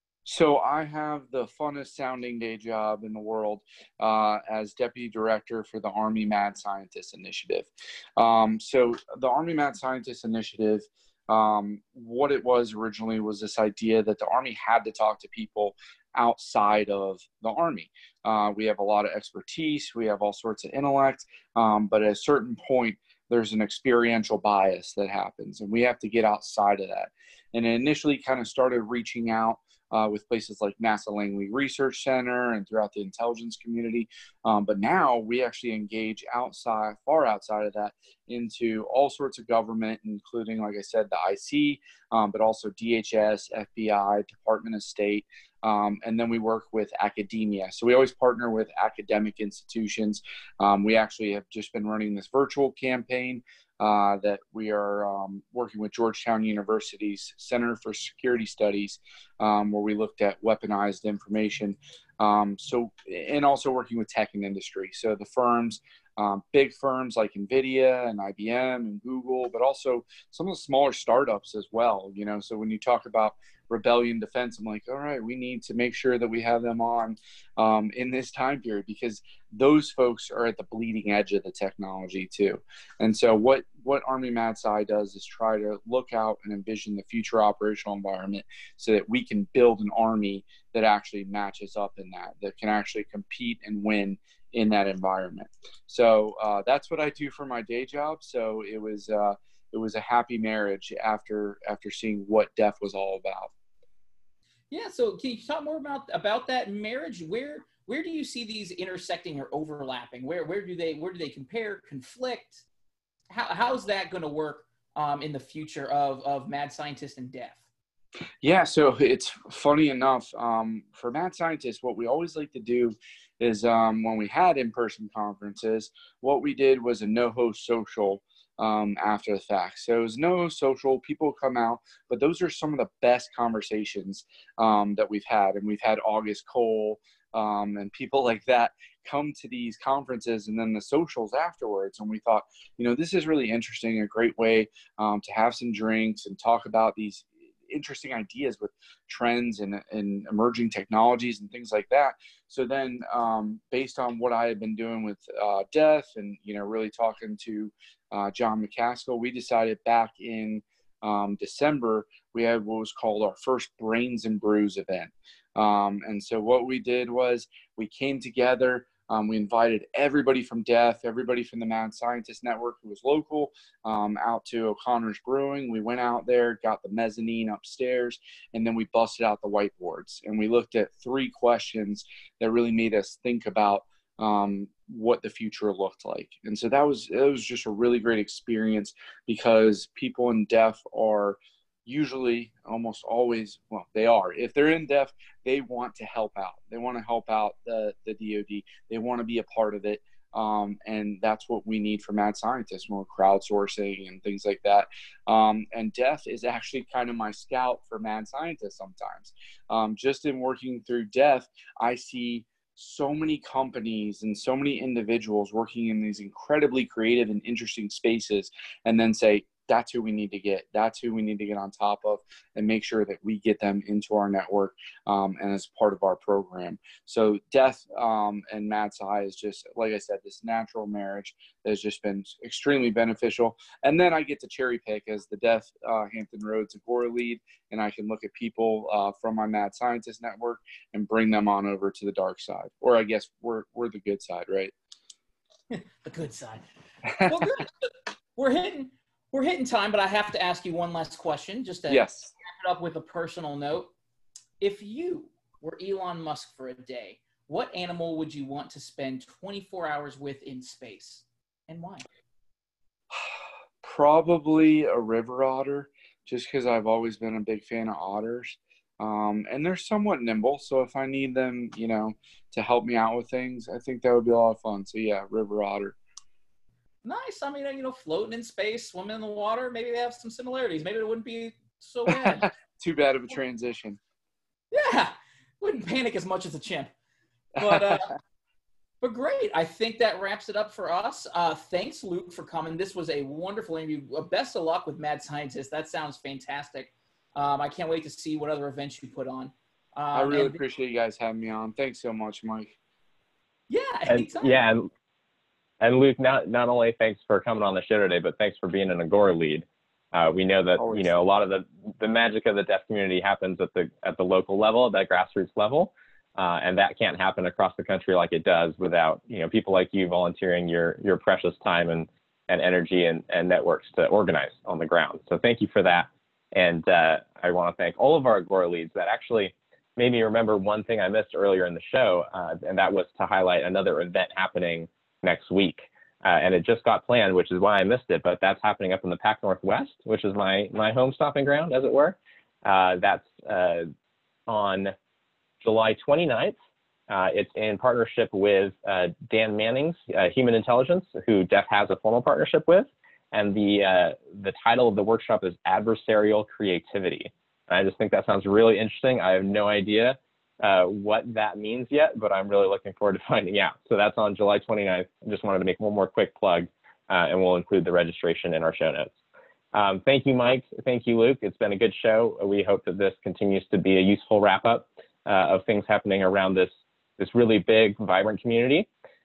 So I have the funnest sounding day job in the world uh, as deputy director for the Army Mad Scientist Initiative. Um, so the Army Mad Scientist Initiative, um, what it was originally was this idea that the Army had to talk to people outside of the Army. Uh, we have a lot of expertise, we have all sorts of intellect, um, but at a certain point, there's an experiential bias that happens, and we have to get outside of that. And it initially kind of started reaching out uh, with places like NASA Langley Research Center and throughout the intelligence community. Um, but now we actually engage outside, far outside of that, into all sorts of government, including, like I said, the IC, um, but also DHS, FBI, Department of State. Um, and then we work with academia. So we always partner with academic institutions. Um, we actually have just been running this virtual campaign uh, that we are um, working with Georgetown University's Center for Security Studies, um, where we looked at weaponized information. Um, so, and also working with tech and industry. So the firms, um, big firms like NVIDIA and IBM and Google, but also some of the smaller startups as well. You know, so when you talk about rebellion defense. I'm like all right we need to make sure that we have them on um, in this time period because those folks are at the bleeding edge of the technology too. And so what what army mad sci does is try to look out and envision the future operational environment so that we can build an army that actually matches up in that that can actually compete and win in that environment. So uh, that's what i do for my day job. So it was uh, it was a happy marriage after after seeing what DEF was all about. Yeah, so can you talk more about about that marriage? Where where do you see these intersecting or overlapping? Where where do they where do they compare, conflict? How how's that going to work um, in the future of of Mad Scientist and DEF? Yeah, so it's funny enough um, for Mad Scientist. What we always like to do is um, when we had in person conferences, what we did was a no host social um, after the fact. So it was no social, people come out, but those are some of the best conversations um, that we've had. And we've had August Cole um, and people like that come to these conferences and then the socials afterwards. And we thought, you know, this is really interesting, a great way um, to have some drinks and talk about these interesting ideas with trends and, and emerging technologies and things like that. So then, um, based on what I had been doing with uh, DEF and you know really talking to uh, John McCaskill, we decided back in um, December we had what was called our first Brains and Brews event. Um, and so what we did was we came together. Um, we invited everybody from DEF, everybody from the Mad Scientist Network who was local, um, out to O'Connor's Brewing. We went out there, got the mezzanine upstairs, and then we busted out the whiteboards. And we looked at three questions that really made us think about um, what the future looked like. And so that was it was just a really great experience because people in DEF are usually almost always well they are. If they're in DEF they want to help out. They want to help out the, the dod they want to be a part of it. Um, and that's what we need for mad scientists more crowdsourcing and things like that. Um, and DEF is actually kind of my scout for mad scientists sometimes. Um, just in working through DEF i see so many companies and so many individuals working in these incredibly creative and interesting spaces and then say that's who we need to get. That's who we need to get on top of and make sure that we get them into our network um, and as part of our program. So DEF um, and Mad Sci is just, like I said, this natural marriage that has just been extremely beneficial. And then I get to cherry pick as the DEF uh, Hampton Roads Agora lead, and I can look at people uh, from my Mad Scientist network and bring them on over to the dark side. Or I guess we're, we're the good side, right? the good side. Well, good. we're hitting we're hitting time, but I have to ask you one last question, just to yes. wrap it up with a personal note. If you were Elon Musk for a day, what animal would you want to spend 24 hours with in space, and why? Probably a river otter, just because I've always been a big fan of otters. Um, and they're somewhat nimble, so if I need them, you know, to help me out with things, I think that would be a lot of fun. So yeah, river otter nice. I mean, you know, floating in space, swimming in the water, maybe they have some similarities. Maybe it wouldn't be so bad. Too bad of a transition. Yeah, wouldn't panic as much as a chimp. But uh, but great. I think that wraps it up for us. Uh, thanks, Luke, for coming. This was a wonderful interview. Uh, best of luck with Mad Scientist. That sounds fantastic. Um, I can't wait to see what other events you put on. Um, I really appreciate you guys having me on. Thanks so much, Mike. Yeah, anytime. And, yeah, and and Luke, not not only thanks for coming on the show today, but thanks for being an Agora lead. Uh, we know that Always. you know a lot of the the magic of the DEF community happens at the at the local level, at that grassroots level, uh, and that can't happen across the country like it does without you know people like you volunteering your your precious time and and energy and, and networks to organize on the ground. So thank you for that. And uh, I want to thank all of our Agora leads that actually made me remember one thing I missed earlier in the show, uh, and that was to highlight another event happening next week. Uh, and it just got planned, which is why I missed it. But that's happening up in the Pac Northwest, which is my my home stopping ground, as it were. Uh, that's uh, on July 29th. Uh, it's in partnership with uh, Dan Manning's uh, Human Intelligence, who DEF has a formal partnership with. And the the title of the workshop is Adversarial Creativity. And I just think that sounds really interesting. I have no idea uh, what that means yet, but I'm really looking forward to finding out. So that's on July 29th. I just wanted to make one more quick plug, uh, and we'll include the registration in our show notes. Um, thank you, Mike. Thank you, Luke. It's been a good show. We hope that this continues to be a useful wrap up uh, of things happening around this this really big, vibrant community.